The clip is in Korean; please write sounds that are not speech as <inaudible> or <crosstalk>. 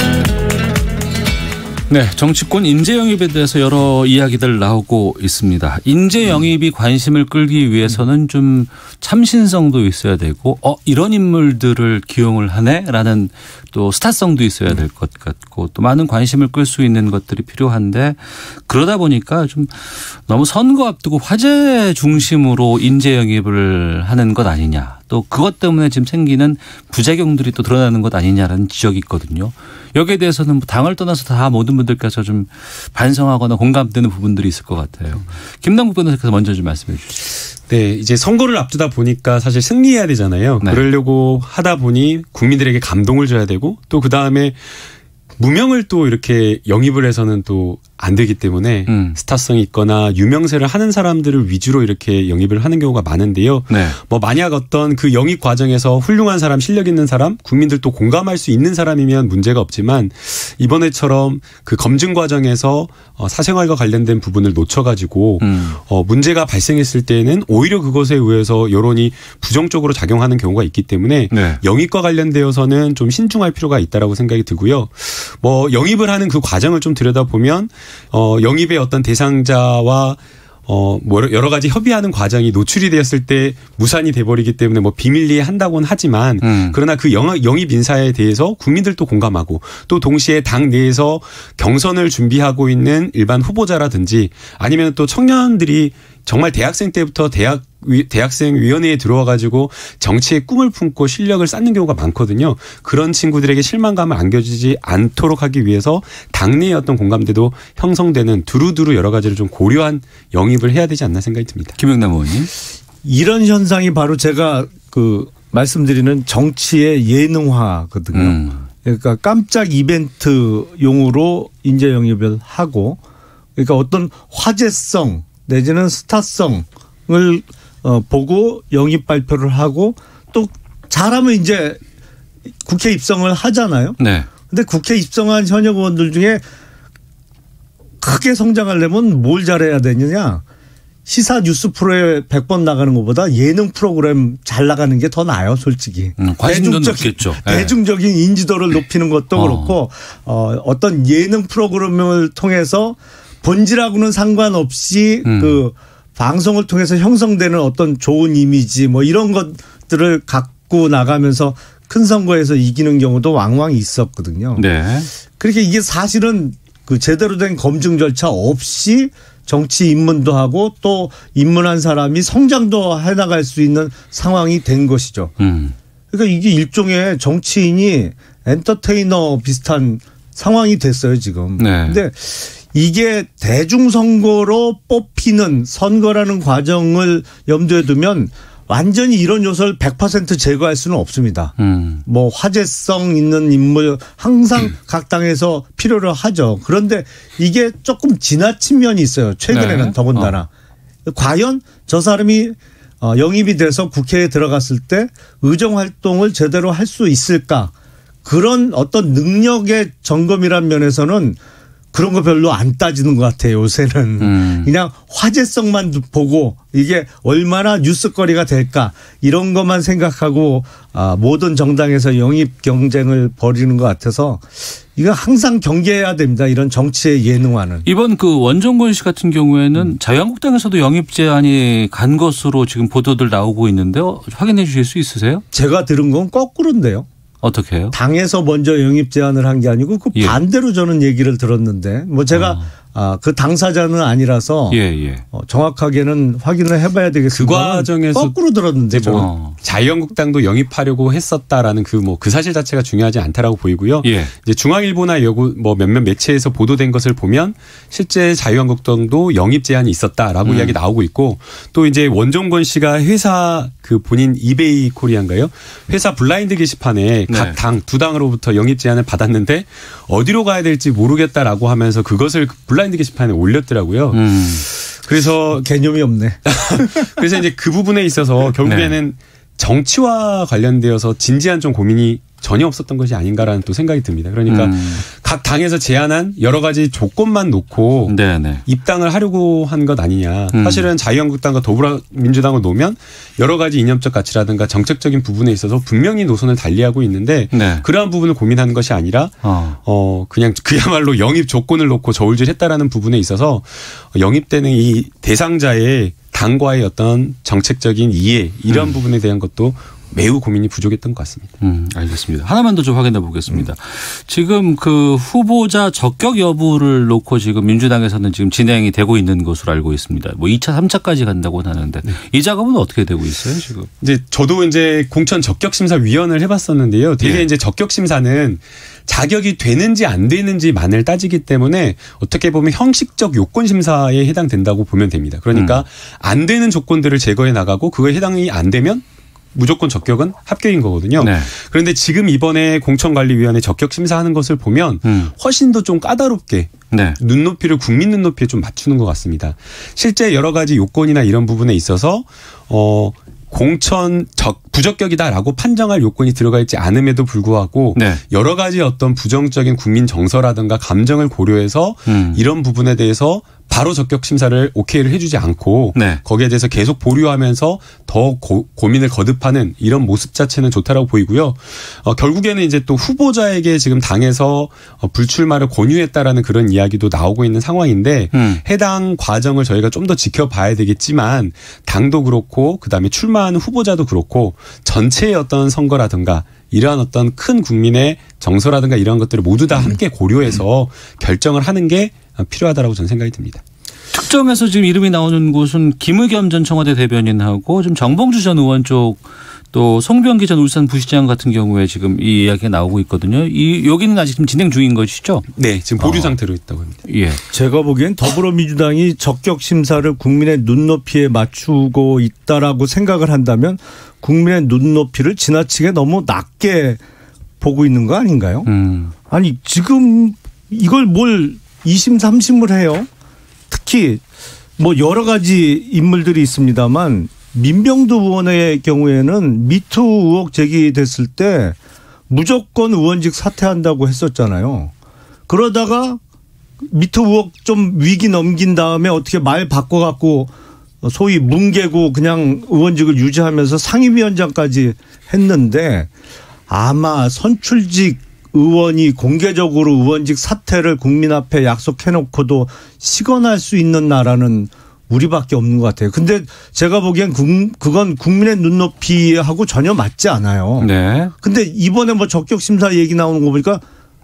네, 정치권 인재 영입에 대해서 여러 이야기들 나오고 있습니다. 인재 영입이 관심을 끌기 위해서는 좀 참신성도 있어야 되고, 어 이런 인물들을 기용을 하네라는 또 스타성도 있어야 될 것 같고, 또 많은 관심을 끌 수 있는 것들이 필요한데 그러다 보니까 좀 너무 선거 앞두고 화제 중심으로 인재 영입을 하는 것 아니냐. 또 그것 때문에 지금 생기는 부작용들이 또 드러나는 것 아니냐라는 지적이 있거든요. 여기에 대해서는 뭐 당을 떠나서 다 모든 분들께서 좀 반성하거나 공감되는 부분들이 있을 것 같아요. 김남국 변호사께서 먼저 좀 말씀해 주시죠. 네, 이제 선거를 앞두다 보니까 사실 승리해야 되잖아요. 네. 그러려고 하다 보니 국민들에게 감동을 줘야 되고 또 그 다음에 무명을 또 이렇게 영입을 해서는 또 안 되기 때문에 음. 스타성이 있거나 유명세를 하는 사람들을 위주로 이렇게 영입을 하는 경우가 많은데요. 네. 뭐 만약 어떤 그 영입 과정에서 훌륭한 사람, 실력 있는 사람, 국민들도 공감할 수 있는 사람이면 문제가 없지만 이번에처럼 그 검증 과정에서 어, 사생활과 관련된 부분을 놓쳐가지고 음. 어, 문제가 발생했을 때에는 오히려 그것에 의해서 여론이 부정적으로 작용하는 경우가 있기 때문에 네. 영입과 관련되어서는 좀 신중할 필요가 있다라고 생각이 들고요. 뭐 영입을 하는 그 과정을 좀 들여다보면 어 영입의 어떤 대상자와 어, 뭐 여러 가지 협의하는 과정이 노출이 되었을 때 무산이 돼버리기 때문에 뭐 비밀리에 한다고는 하지만 음. 그러나 그 영, 영입 인사에 대해서 국민들도 공감하고 또 동시에 당 내에서 경선을 준비하고 있는 일반 후보자라든지 아니면 또 청년들이 정말 대학생 때부터 대학 위- 대학생 위원회에 들어와 가지고 정치의 꿈을 품고 실력을 쌓는 경우가 많거든요. 그런 친구들에게 실망감을 안겨주지 않도록 하기 위해서 당내의 어떤 공감대도 형성되는 두루두루 여러 가지를 좀 고려한 영입을 해야 되지 않나 생각이 듭니다. 김영남 의원님. 이런 현상이 바로 제가 그 말씀드리는 정치의 예능화거든요. 음. 그러니까 깜짝 이벤트 용으로 인재 영입을 하고 그러니까 어떤 화제성 내지는 스타성을 어, 보고 영입 발표를 하고 또 잘하면 이제 국회 입성을 하잖아요. 네. 근데 국회 입성한 현역 의원들 중에 크게 성장하려면 뭘 잘해야 되느냐? 시사 뉴스 프로에 100번 나가는 것보다 예능 프로그램 잘 나가는 게 더 나아요, 솔직히. 음, 관심도 높겠죠. 예. 대중적인 인지도를 높이는 것도 어. 그렇고 어, 어떤 예능 프로그램을 통해서 본질하고는 상관없이 음. 그 방송을 통해서 형성되는 어떤 좋은 이미지 뭐 이런 것들을 갖고 나가면서 큰 선거에서 이기는 경우도 왕왕 있었거든요. 네. 그렇게 이게 사실은 그 제대로 된 검증 절차 없이 정치 입문도 하고 또 입문한 사람이 성장도 해나갈 수 있는 상황이 된 것이죠. 음. 그러니까 이게 일종의 정치인이 엔터테이너 비슷한 상황이 됐어요, 지금. 네. 근데 이게 대중선거로 뽑히는 선거라는 과정을 염두에 두면 완전히 이런 요소를 100% 제거할 수는 없습니다. 음. 뭐 화제성 있는 인물 항상 각 당에서 필요로 하죠. 그런데 이게 조금 지나친 면이 있어요. 최근에는 네. 더군다나. 과연 저 사람이 어, 영입이 돼서 국회에 들어갔을 때 의정 활동을 제대로 할 수 있을까? 그런 어떤 능력의 점검이란 면에서는 그런 거 별로 안 따지는 것 같아요, 요새는. 음. 그냥 화제성만 보고 이게 얼마나 뉴스거리가 될까 이런 것만 생각하고 아, 모든 정당에서 영입 경쟁을 벌이는 것 같아서 이거 항상 경계해야 됩니다. 이런 정치의 예능화는. 이번 그 원정권 씨 같은 경우에는 자유한국당에서도 영입 제안이 간 것으로 지금 보도들 나오고 있는데요. 확인해 주실 수 있으세요? 제가 들은 건 거꾸로인데요. 어떻게 해요? 당에서 먼저 영입 제안을 한 게 아니고 그 예. 반대로 저는 얘기를 들었는데 뭐 제가 아, 그 당사자는 아니라서 예, 예. 어, 정확하게는 확인을 해봐야 되겠습니다. 그 과정에서 거꾸로 들었는데 뭐 뭐. 자유한국당도 영입하려고 했었다라는 그뭐 그 사실 자체가 중요하지 않다라고 보이고요. 예. 이제 중앙일보나 여고 뭐 몇몇 매체에서 보도된 것을 보면 실제 자유한국당도 영입 제안이 있었다라고 음. 이야기 나오고 있고 또 이제 원종건 씨가 회사 그 본인 이베이 코리아인가요? 회사 블라인드 게시판에 네. 각당 두 당으로부터 영입 제안을 받았는데 어디로 가야 될지 모르겠다라고 하면서 그것을 그 블라인드 게시판에 올렸더라고요. 음. 그래서 개념이 없네. <laughs> 그래서 이제 그 부분에 있어서 결국에는 정치와 관련되어서 진지한 좀 고민이 전혀 없었던 것이 아닌가라는 또 생각이 듭니다. 그러니까 음. 각 당에서 제안한 여러 가지 조건만 놓고 네, 네. 입당을 하려고 한 것 아니냐. 음. 사실은 자유한국당과 더불어민주당을 놓으면 여러 가지 이념적 가치라든가 정책적인 부분에 있어서 분명히 노선을 달리하고 있는데 네. 그러한 부분을 고민하는 것이 아니라 어. 어 그냥 그야말로 영입 조건을 놓고 저울질했다라는 부분에 있어서 영입되는 이 대상자의 당과의 어떤 정책적인 이해 이런 음. 부분에 대한 것도 매우 고민이 부족했던 것 같습니다. 음, 알겠습니다. 하나만 더 좀 확인해 보겠습니다. 지금 그 후보자 적격 여부를 놓고 지금 민주당에서는 지금 진행이 되고 있는 것으로 알고 있습니다. 뭐 2차, 3차까지 간다고 하는데 이 작업은 어떻게 되고 있어요, 지금? 이제 저도 이제 공천 적격 심사 위원을 해봤었는데요. 되게 예. 이제 적격 심사는 자격이 되는지 안 되는지만을 따지기 때문에 어떻게 보면 형식적 요건 심사에 해당된다고 보면 됩니다. 그러니까 안 되는 조건들을 제거해 나가고 그거에 해당이 안 되면 무조건 적격은 합격인 거거든요. 네. 그런데 지금 이번에 공천관리위원회 적격 심사하는 것을 보면 음. 훨씬 더 좀 까다롭게 네. 눈높이를 국민 눈높이에 좀 맞추는 것 같습니다. 실제 여러 가지 요건이나 이런 부분에 있어서 어 공천 적 부적격이다라고 판정할 요건이 들어가 있지 않음에도 불구하고 네. 여러 가지 어떤 부정적인 국민 정서라든가 감정을 고려해서 음. 이런 부분에 대해서 바로 적격 심사를 오케이를 해주지 않고 네. 거기에 대해서 계속 보류하면서 더 고, 민을 거듭하는 이런 모습 자체는 좋다라고 보이고요. 어, 결국에는 이제 또 후보자에게 지금 당에서 어, 불출마를 권유했다라는 그런 이야기도 나오고 있는 상황인데 음. 해당 과정을 저희가 좀 더 지켜봐야 되겠지만 당도 그렇고 그다음에 출마하는 후보자도 그렇고 전체의 어떤 선거라든가 이러한 어떤 큰 국민의 정서라든가 이런 것들을 모두 다 함께 고려해서 결정을 하는 게 필요하다라고 저는 생각이 듭니다. 특정해서 지금 이름이 나오는 곳은 김의겸 전 청와대 대변인하고 좀 정봉주 전 의원 쪽 또 송병기 전 울산 부시장 같은 경우에 지금 이 이야기가 나오고 있거든요. 이 여기는 아직 지금 진행 중인 것이죠? 네, 지금 보류 어. 상태로 있다고 합니다. 예. 제가 보기엔 더불어민주당이 적격 심사를 국민의 눈높이에 맞추고 있다라고 생각을 한다면 국민의 눈높이를 지나치게 너무 낮게 보고 있는 거 아닌가요? 음. 아니 지금 이걸 뭘 2심 3심을 해요? 특히 뭐 여러 가지 인물들이 있습니다만 민병두 의원의 경우에는 미투 의혹 제기됐을 때 무조건 의원직 사퇴한다고 했었잖아요. 그러다가 미투 의혹 좀 위기 넘긴 다음에 어떻게 말 바꿔갖고 소위 뭉개고 그냥 의원직을 유지하면서 상임위원장까지 했는데 아마 선출직 의원이 공개적으로 의원직 사퇴를 국민 앞에 약속해놓고도 시건할 수 있는 나라는 우리밖에 없는 것 같아요. 근데 제가 보기엔 그건 국민의 눈높이하고 전혀 맞지 않아요. 네. 근데 이번에 뭐 적격 심사 얘기 나오는 거 보니까